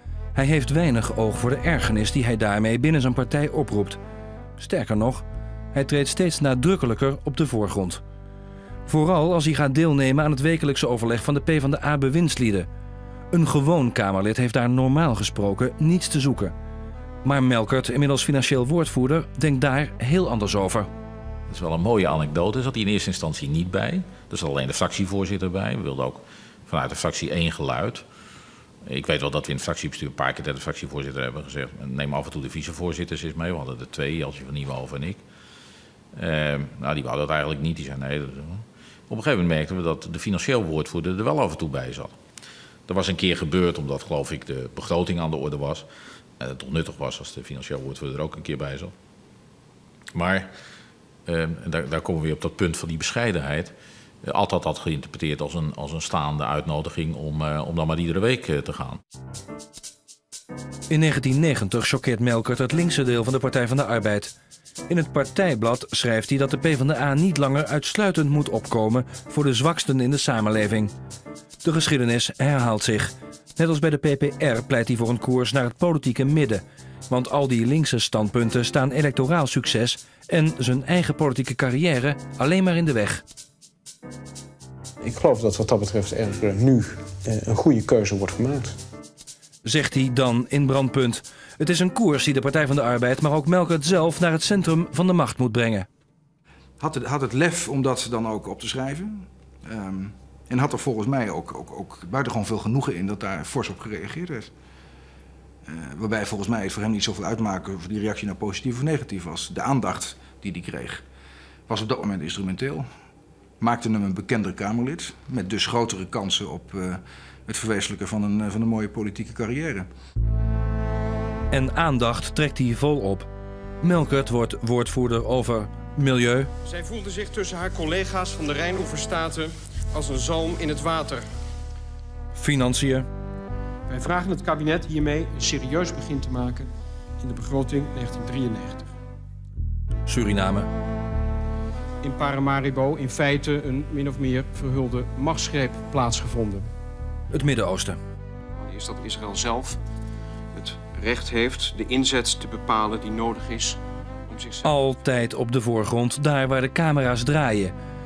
Hij heeft weinig oog voor de ergernis die hij daarmee binnen zijn partij oproept. Sterker nog, hij treedt steeds nadrukkelijker op de voorgrond. Vooral als hij gaat deelnemen aan het wekelijkse overleg van de PvdA-bewindslieden. Een gewoon Kamerlid heeft daar normaal gesproken niets te zoeken. Maar Melkert, inmiddels financieel woordvoerder, denkt daar heel anders over. Dat is wel een mooie anekdote. Er zat hij in eerste instantie niet bij. Er zat alleen de fractievoorzitter bij. We wilden ook vanuit de fractie één geluid. Ik weet wel dat we in het fractiebestuur een paar keer tegen de fractievoorzitter hebben gezegd... neem af en toe de vicevoorzitters eens mee. We hadden er twee, Jantje van Nieuwenhoven en ik. Uh, nou, die wouden dat eigenlijk niet. Die zei nee. Op een gegeven moment merkten we dat de financieel woordvoerder er wel af en toe bij zat. Dat was een keer gebeurd omdat, geloof ik, de begroting aan de orde was. En het onnuttig was als de financieel woordvoerder er ook een keer bij zat. Maar, uh, en daar, daar, komen we weer op dat punt van die bescheidenheid. Uh, altijd had geïnterpreteerd als een, als een staande uitnodiging om, uh, om dan maar iedere week te gaan. In 1990 choqueert Melkert het linkse deel van de Partij van de Arbeid. In het partijblad schrijft hij dat de PvdA niet langer uitsluitend moet opkomen voor de zwaksten in de samenleving. De geschiedenis herhaalt zich. Net als bij de PPR pleit hij voor een koers naar het politieke midden. Want al die linkse standpunten staan electoraal succes en zijn eigen politieke carrière alleen maar in de weg. Ik geloof dat wat dat betreft er nu een goede keuze wordt gemaakt. Zegt hij dan in Brandpunt. Het is een koers die de Partij van de Arbeid, maar ook Melkert zelf naar het centrum van de macht moet brengen. Had het, had het lef om dat dan ook op te schrijven. Um, en had er volgens mij ook, ook, ook buitengewoon veel genoegen in dat daar fors op gereageerd werd. Uh, waarbij volgens mij het voor hem niet zoveel uitmaken of die reactie nou positief of negatief was. De aandacht die hij kreeg was op dat moment instrumenteel. Maakte hem een bekender Kamerlid, met dus grotere kansen op uh, het verwezenlijken van een, van een mooie politieke carrière. En aandacht trekt hij volop. Melkert wordt woordvoerder over milieu. Zij voelde zich tussen haar collega's van de Rijnoeverstaten als een zalm in het water. Financiën. Wij vragen het kabinet hiermee een serieus begin te maken in de begroting 1993. Suriname. In Paramaribo in feite een min of meer verhulde machtsgreep plaatsgevonden. Het Midden-Oosten. Is dat Israël zelf het recht heeft de inzet te bepalen die nodig is om zichzelf... Altijd op de voorgrond, daar waar de camera's draaien.